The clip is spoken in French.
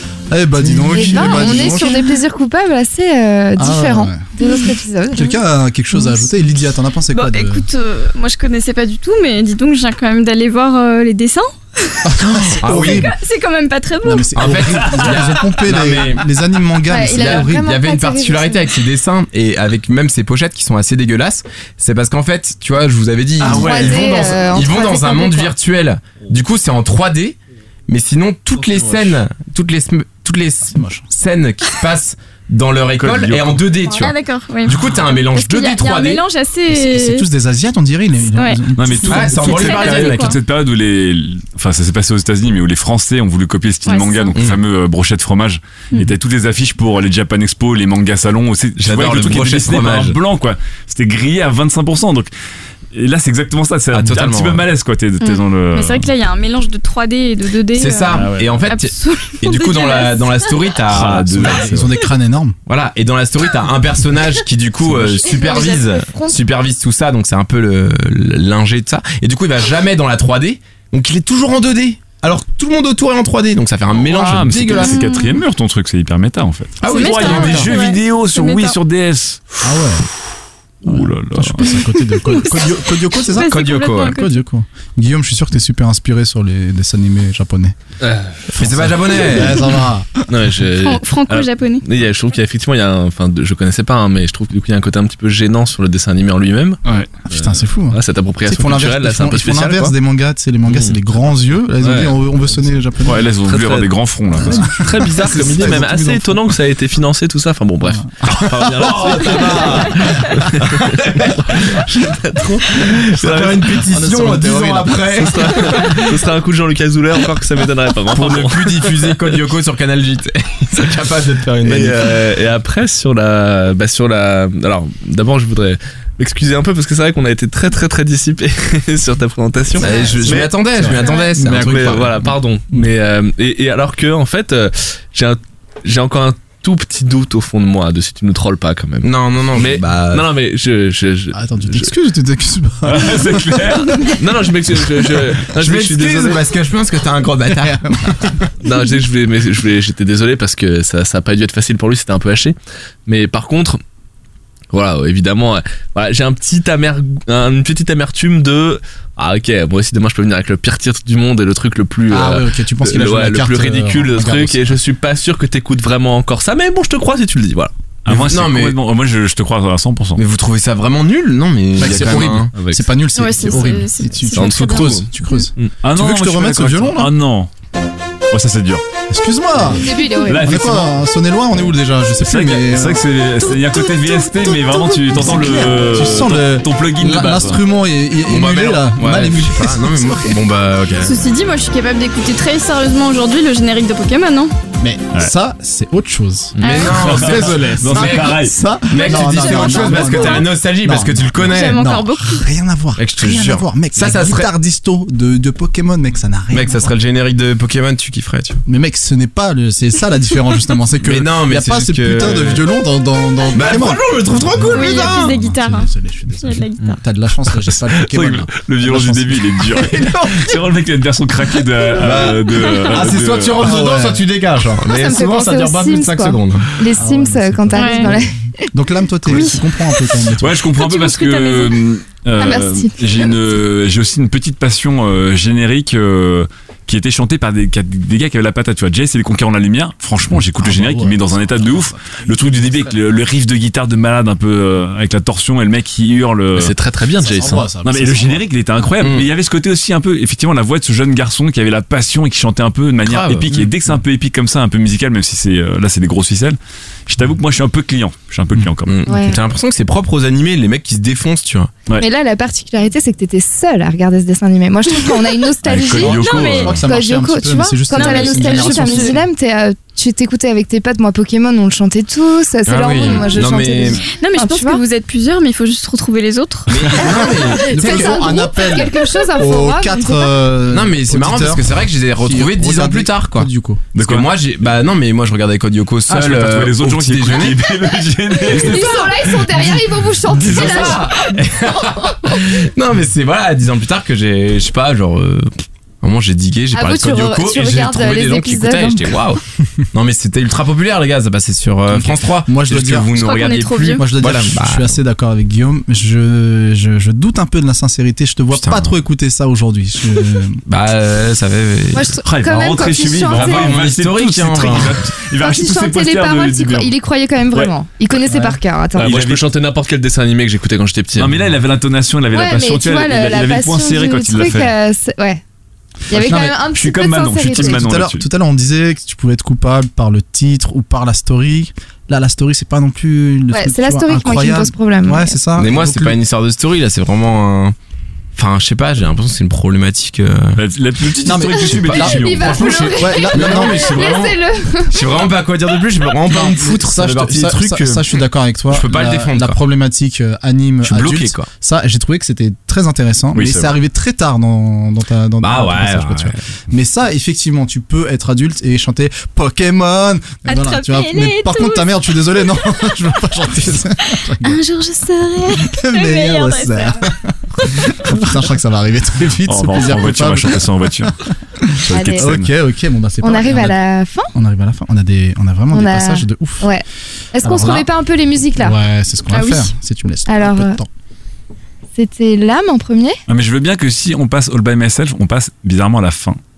Eh bah dis donc. Eh eh ben, bah, on dis est donc. sur des plaisirs coupables assez euh, Ah, différents ouais. des autres épisodes. Quelqu'un a quelque chose à ajouter Lydia, t'en as pensé Bon, quoi de- écoute, euh, moi je connaissais pas du tout, mais dis donc, je viens quand même d'aller voir euh, les dessins. Ah horrible. C'est quand ils sont pas très Non, beau. mais c'est En fait, horrible. Ils ont- ils ont pompé Non, les, mais- les animes manga. Ouais, mais il c'est a avait- vraiment il y avait pas une terrible, particularité avec ses dessins et avec même ses pochettes qui sont assez dégueulasses. C'est parce qu'en fait, tu vois, je vous avais dit, Ah ils, ouais. ils vont 3D, dans, euh, en ils vont 3D dans un monde quoi. virtuel. Du coup, c'est en 3D. Mais sinon, toutes Oh, les scènes, toutes les, sm- toutes les s- moche. scènes qui se passent dans leur École école Lyoko. est en 2D, tu Ah vois. d'accord, oui. Du coup, t'as un mélange Parce qu'il y a- 2D, il y a un 3D. mélange Mais C'est c'est assez. tous des Asiates, on dirait. les- Ouais. ils ont- Non, mais tout, Ouais, c'est en toute banlieue cette très parisienne, asiatique, mec. toute cette période où les. Enfin, ça s'est passé aux États-Unis, mais où les Français ont voulu copier le style Ouais, c'est manga, ça. donc le Mm. fameux euh, brochette fromage. Et t'avais toutes les affiches pour les Japan Expo, les mangas salons. aussi. Tu J'adore voyais que le truc était brochette dessiné par un fromage. blanc, quoi. C'était grillé à 25%. Donc. Et là, c'est exactement ça. C'est Ah, un, un totalement, petit peu ouais. malaise, quoi. T'es t'es Mm. dans le. Mais c'est vrai que là, il y a un mélange de 3D et de euh, 2D. C'est ça. Ah ouais. Et en fait, Absolument. et du coup, dans la, dans la story, t'as Ah, deux- Ils ont des crânes énormes. Voilà, et dans la story, t'as un personnage qui du coup euh, supervise, supervise tout ça, donc c'est un peu le le- l'ingé de ça. Et du coup, il va jamais dans la 3D, donc il est toujours en 2D. Alors que tout le monde autour est en 3D, donc ça fait un mélange Ah, mais c'est- dégueulasse. C'est quatrième mur, ton truc. C'est hyper méta, en fait. Ah oui, Ouais, méta, il y a eu ouais. des hein. jeux Ouais. vidéo sur C'est Wii, méta. sur DS. Ah ouais. Ouh là là. Putain, Je suis passé à côté de Ko- Kodio- Kodioko, c'est ça Ouais, Code Lyoko, complètement ouais. un Code Lyoko. Guillaume, je suis sûr que t'es super inspiré sur les dessins animés japonais. Mais c'est pas japonais. Ouais, ça va. Non, mais je- Fran- Ah, Franco-japonais. Mais il y a- je trouve qu'il y a effectivement, il y a un- enfin, de- je connaissais pas, hein, mais je trouve qu'il y a un côté un petit peu gênant sur le dessin animé en lui-même. Ah, Putain, c'est fou. hein. Voilà, cette Tu sais, ils appropriation font l'inverse- culturelle, là, ils c'est un font- peu ils font spécial. l'inverse quoi. des mangas, tu sais, les mangas, c'est les grands yeux. Là, ils ont Ouais. dit, on veut, on veut sonner les japonais. Ouais, là, ils ont Très, voulu avoir très- des grands fronts, là. Très bizarre comme idée, ça, ils même ont tous mis assez dans le étonnant que ça ait été financé, tout ça. Enfin bon, bref. Ah. Enfin, bien là, Je vais faire une pétition euh, dix 10 ans ans après Ce serait un coup de Jean-Luc Azoulay, encore que ça m'étonnerait pas. Enfin, pour ne bon. plus diffuser Code Lyoko sur Canal J. Ils sont capables de te faire une Et, manip. euh, et après sur la, bah sur la, alors d'abord je voudrais m'excuser un peu parce que c'est vrai qu'on a été très très très dissipé sur ta présentation. Bah, Je, je m'y Mais- attendais, je m'y attendais. C'est Mais- un truc mais pas- voilà, pardon. Mais euh, et, et alors que en fait, euh, j'ai un- j'ai encore un tout petit doute au fond de moi de si tu nous trolles pas quand même. Non, non, non, Mais- bah, Non, non, mais je. je, je- Ah, attends, tu t'excuses, tu t'excuses pas. c'est clair. Non, non, je m'excuse. Je, je, non, je, je je suis m'excuse désolé. parce que je pense que t'es un gros bâtard. Non, je disais que je voulais, mais je voulais- j'étais désolé parce que ça, ça a pas dû être facile pour lui, c'était un peu haché. Mais par contre, voilà, évidemment, euh, voilà, j'ai un petit amer, un- une petite amertume de ah ok, moi aussi demain je peux venir avec le pire titre du monde et le truc le plus Ah euh, ouais, ok, tu penses qu'il a le, joué ouais, la le carte plus euh, ridicule le en garde truc et je suis pas sûr que t'écoutes vraiment encore ça. Mais bon, je te crois si tu le dis, voilà. Ah, moi, c'est Non, mais- complètement- moi je, je te crois à 100%. Mais vous trouvez ça vraiment nul Non, mais il y a c'est quand même horrible. un- Bah, Avec- C'est pas nul, c'est Ouais, c'est c'est- horrible. c'est- Et tu c'est tu en dessous de creuses, tu creuses. Ah hmm. Tu veux que je te remette ce violon, là Ah non. Oh, ça c'est dur. Au Excuse-moi début, il est horrible. Là, On est quoi Bah, effectivement. en Saône-et-Loire On est où déjà Je sais C'est plus, vrai que- mais. c'est vrai que c'est- c'est- il y a un côté VST, mais vraiment tu t'entends C'est le. clair. Tu sens le- Ton plugin de L'in- base. L'instrument est, est Bon, bah, émulé merde. là, Ouais, mal émulé. je sais pas. Non, mais moi- Bon, bah, ok. Mmh. Ceci dit, moi je suis capable d'écouter très sérieusement aujourd'hui le générique de Pokémon, hein. non Mais Ouais. ça, c'est autre chose. Euh, Mais non, c'est- Désolé. Non, Ça- c'est pareil. Ça, Mec, non, tu dis non, c'est non, autre non, chose parce que non, t'as la non. nostalgie, Non. parce que tu le connais. J'aime Non, encore beaucoup. Rien à voir. Mec, je te rien jure. à voir. Mec, Ça, la ça serait- guitare disto de, de Pokémon, mec, ça n'a rien. Mec, ça à voir. serait le générique de Pokémon, tu kifferais, tu vois. Mais mec, ce n'est pas le. C'est ça la différence justement, c'est que. Mais non, mais y a c'est pas juste ce que- putain de violon dans dans dans Bah, Pokémon. franchement, je le trouve trop cool, Oui, il y a putain plus des Non, guitares. Je suis désolé, je suis Il y a de désolé. la guitare. T'as de la chance, là, j'ai pas le C'est vrai que Pokémon. hein. le- le violon du chance. début, il est dur. C'est vraiment le mec qui a une version craquée de. Bah, euh, de- de- rentres dedans, soit tu dégages. hein. Mais me fait souvent, Ah ça penser dure aux pas plus de Sims, 5 quoi. secondes. Les Ah Sims, ouais, mais euh, c'est quand pas t'arrives vrai. dans la. Donc l'âme, toi, t'es- tu comprends un peu quand même. Bah, Ouais, je comprends un Quand peu tu parce que construis ta euh, Ah, merci. j'ai une j'ai aussi une petite passion euh, générique euh, qui était chantée par des, qui a- des gars qui avaient la patate, tu vois. Jay, c'est les conquérants de la lumière. Franchement, j'écoute Ah, bah le générique, il met dans un état de ouf. Le truc du début avec le, le riff de guitare de malade, un peu euh, avec la torsion et le mec qui hurle. euh. Euh, Mais c'est très très bien, Jason. Non mais le générique il était incroyable. Mm. Mais il y avait ce côté aussi un peu effectivement la voix de ce jeune garçon qui avait la passion et qui chantait un peu de manière Grave. épique. Et dès que c'est un peu épique comme ça, un peu musical, même si c'est euh, là c'est des grosses ficelles. Je t'avoue que moi je suis un peu client. Je suis un peu client quand même. Ouais. T'as l'impression que c'est propre aux animés, les mecs qui se défoncent, tu vois. Mais là, la particularité, c'est que t'étais seule à regarder ce dessin animé. Moi, je trouve qu'on a Ah, une nostalgie. Avec Code Lyoko, Non, mais- euh, Je crois que ça Code marchait un Lyoko, petit peu, tu mais vois, c'est juste quand une t'as la génération nostalgie différente. Family Dilemma, t'es, euh, tu t'écoutais avec tes potes. Moi, Pokémon, on le chantait tous. C'est Ah leur oui. monde, moi, je Non, mais- chantais. des- Non, mais je Ah, tu pense vois que vous êtes plusieurs, mais il faut juste retrouver les autres. Nous Faites faisons un un groupe, appel Quelque chose, hein. un aux forum. on quatre. sait pas. euh, Non, mais c'est marrant auditeurs parce que c'est vrai que je les ai retrouvés qui 10 ans regardaient plus tard, quoi. Code Lyoko. Parce que quoi moi, j'ai. Bah non, mais moi, je regardais Code Yoko seul. Ah, je peux pas euh, trouver les autres au gens qui petit écoutent déjeuner. le générique. Ils sont là, ils sont derrière, ils vont vous chanter. Disons là. ça. Non, mais c'est voilà, 10 ans plus tard que j'ai. Je sais pas, genre. euh, à un moment, j'ai digué, j'ai Ah, parlé vous, de Code tu re- Lyoko tu et j'ai regardes, trouvé euh, des les gens qui épisodes, écoutaient et hein. j'étais waouh. Non, mais c'était ultra populaire, les gars, ça passait sur euh, France 3. Moi, je C'est dois juste que dire- vous Je ne crois qu'on est regardiez trop plus. vieux. Moi, je dois Voilà, dire, je- bah, je suis assez d'accord avec Guillaume. Je, je, je doute un peu de la sincérité. Je te vois Putain. pas trop écouter ça aujourd'hui. Je- Bah, euh, ça fait. Bah, Moi, je trouve Ah, il quand va même quand rentrer ils chez lui, il va chantaient- avoir il une va liste historique, tous ses hein, trucs, voilà. il va- Il va Quand acheter il tous ses chantait les posters paroles, de- tu de crois- il y croyait quand même vraiment. Il connaissait par cœur. Attends. Ah, Il moi, je avait- peux chanter n'importe quel dessin animé que j'écoutais quand j'étais petit. hein. Non mais là il avait l'intonation, il avait la Ouais, passion, mais tu tu vois, vois, il, la, avait- il la avait le passion point serré du quand il l'a truc, fait. euh, c'est- ouais. Il y avait Non, quand mais même un je suis petit peu comme de Manon, je suis sincérité. team Manon. tout, à l'heure, là-dessus. tout à l'heure, on disait que tu pouvais être coupable par le titre ou par la story. Là, la story, c'est pas non plus. Le Ouais, truc, c'est la tu vois, story moi, qui me incroyable. pose problème. Ouais, c'est ça. Mais moi, Donc, c'est pas une histoire de story, là, c'est vraiment un. Enfin, je sais pas, j'ai l'impression que c'est une problématique. euh, La, la petite Non, mais historique je YouTube sais est pas. mignon. Il va Franchement, je pleurer. sais- Ouais, là, Ah, non, Non, non, mais je sais vraiment, Laissez-le. je sais vraiment pas à quoi dire de plus, je peux vraiment pas me foutre ça, sur la je, te- partie des ça, trucs. ça- euh, ça, je suis d'accord avec toi. je peux pas La- le défendre, La quoi. problématique euh, anime Je suis adulte, bloqué, quoi. Ça, j'ai trouvé que c'était très intéressant, Oui, mais c'est c'est vrai. arrivé très tard dans, dans ta dans Bah dans ton ouais, passage, quoi, tu vois. Mais ça, effectivement, tu peux être adulte et chanter Pokémon. Mais non, non, tu vois, Attrapez-les mais par contre, ta mère, je suis désolé, non, je veux pas chanter ça. Un jour je serai. Le meilleur meilleur dessert. Putain, je crois que ça va arriver très vite. Oh, ce on va plaisir en voiture, on va coupable. chanter ça en voiture. Ça va être Allez. quatre scènes. Ok, ok, bon bah c'est On pas- arrive à la fin On arrive à la fin. On a des, on a vraiment On des a- passages de ouf. Ouais. Est-ce qu'on Alors se là- remet pas un peu les musiques là Ouais, c'est ce qu'on Ah va oui. faire. Si tu me laisses un Alors, peu de euh, temps. C'était l'âme en premier Ah, mais je veux bien que si on passe All By Myself, on passe bizarrement à la fin.